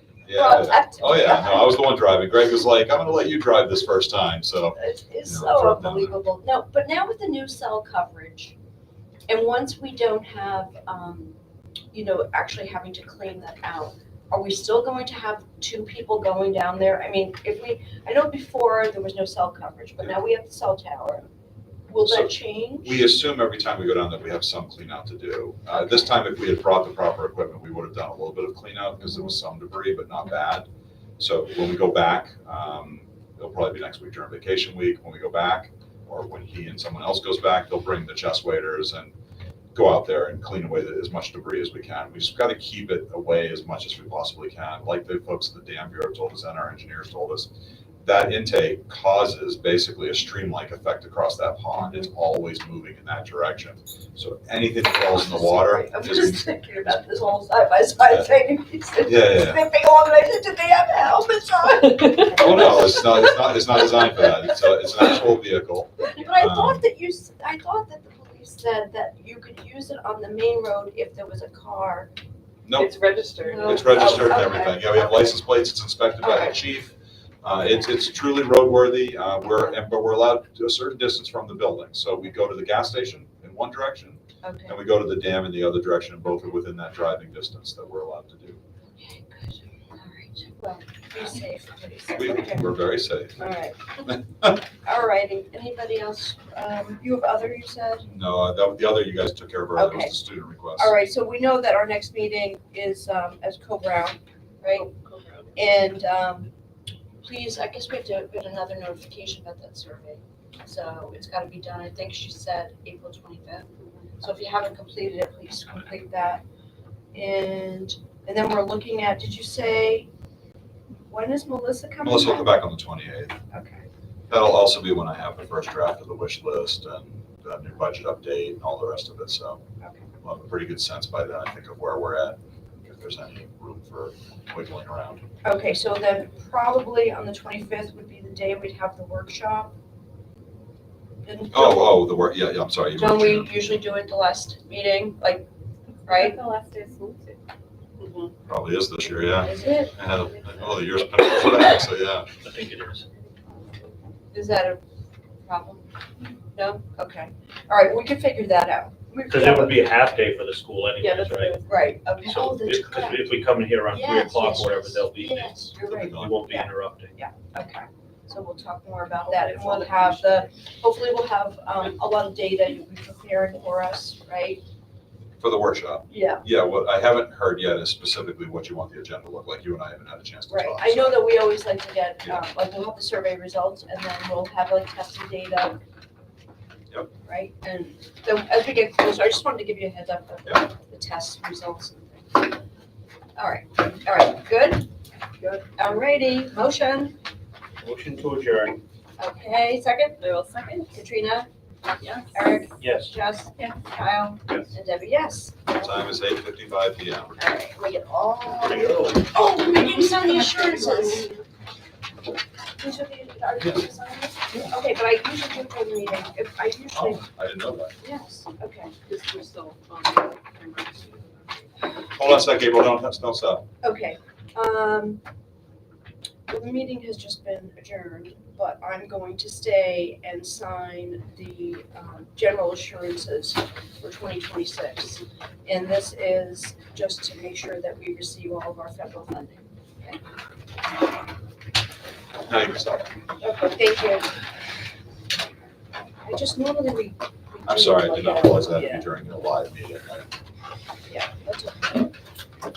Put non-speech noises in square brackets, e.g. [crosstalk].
Yeah. brought up to Oh, me. yeah, no, I was the one driving. Greg was like, I'm gonna let you drive this first time, so, It- It's Yeah, so drop down there. unbelievable. No, but now with the new cell coverage, and once we don't have, um, you know, actually having to claim that out, are we still going to have two people going down there? I mean, if we, I know before there was no cell coverage, but now we have the cell tower. Will So that change? we assume every time we go down there, we have some cleanout to do. Uh, this time, if we had brought the proper equipment, we would have done a little bit of cleanout, because there was some debris, but not bad. So when we go back, um, it'll probably be next week during vacation week, when we go back, or when he and someone else goes back, they'll bring the chest waders and go out there and clean away the- as much debris as we can. We just gotta keep it away as much as we possibly can, like the folks at the Dam Bureau told us and our engineers told us. That intake causes basically a stream-like effect across that pond. It's always moving in that direction. So anything that falls in the water [laughs] I'm is, just thinking about this whole side by side thing. [laughs] yeah, yeah. Snipping on it, I said, do they have helmets [laughs] on? Oh, no, it's not, it's not, it's not designed for that. It's a, it's an actual vehicle. But I Um, thought that you, s- I thought that the police said that you could use it on the main road if there was a car. Nope, It's registered. No. it's registered and Oh, okay. everything. Yeah, we have license plates, it's inspected by the Okay. chief. Uh, it's, it's truly roadworthy. Uh, we're, and- but we're allowed to a certain distance from the building. So we go to the gas station in one direction Okay. and we go to the dam in the other direction and both are within that driving distance that we're allowed to do. Okay, good, all right, well, be safe, please. We, Okay, we're very safe. All right. [laughs] All righty, anybody else, um, you have other, you said? No, uh, that, the other you guys took care of earlier was Okay. the student request. All right, so we know that our next meeting is, um, as Co-Brown, right? And, um, please, I guess we have to get another notification about that survey. So it's gotta be done, I think she said April twenty-fifth. So if you haven't completed it, please complete that. And, and then we're looking at, did you say, when is Melissa coming Melissa will come back? back on the twenty-eighth. Okay, That'll also be when I have the first draft of the wish list and the new budget update and all the rest of it, so okay. we'll have a pretty good sense by then, I think, of where we're at, if there's any room for wiggling around. Okay, so then probably on the twenty-fifth would be the day we'd have the workshop. And Oh, oh, the work, yeah, yeah, I'm sorry. you Don't we mentioned usually do it the last meeting, like, right? The last day is moved. it. Probably is this year, yeah. Is it, Yeah, Oh, the year's been for that, so yeah. I think it is. is that a problem? No? Okay. All right, we can figure that out. We- Because it would be a half day for the school Yeah, anyways, that's right? right. Right, okay. So, that's because if we come in here around three Yes, o'clock yes, or whatever, yes. they'll be, we Yes, you're right, won't be interrupting. okay. So we'll talk more about that and we'll have the, hopefully we'll have, um, a lot of data you'll be preparing for us, right? For the workshop, Yeah, yeah, what I haven't heard yet is specifically what you want the agenda to look like. You and I haven't had a chance to right. talk. I so- know that we always like to get, um, like we'll have the survey results and then we'll have like tested data. Yep. Right, and so as we get closer, I just wanted to give you a heads up Yeah. of the test results and things. All right, all right, good? Good. Alrighty, motion, Motion to adjourn. okay, second? I will second. Katrina? Yes. Eric? Yes. Jess? Kyle? Yes. And Debbie, yes. Time is eight fifty-five P M. All right, we get all. Pretty early. Oh, we didn't sign the assurances. We should be- are we gonna sign this? Okay, but I usually do for the meeting, if I usually, Oh, I didn't know that. yes, okay, Because we're still on the emergency. Hold on a second, April, don't, don't stop. okay. Um, the meeting has just been adjourned, but I'm going to stay and sign the, um, general assurances for twenty twenty-six. And this is just to make sure that we receive all of our federal funding. Now you can stop. Okay, thank you. I just normally we. we I'm do sorry, I like did not that. realize that Yeah, during a live meeting. I- yeah, that's okay.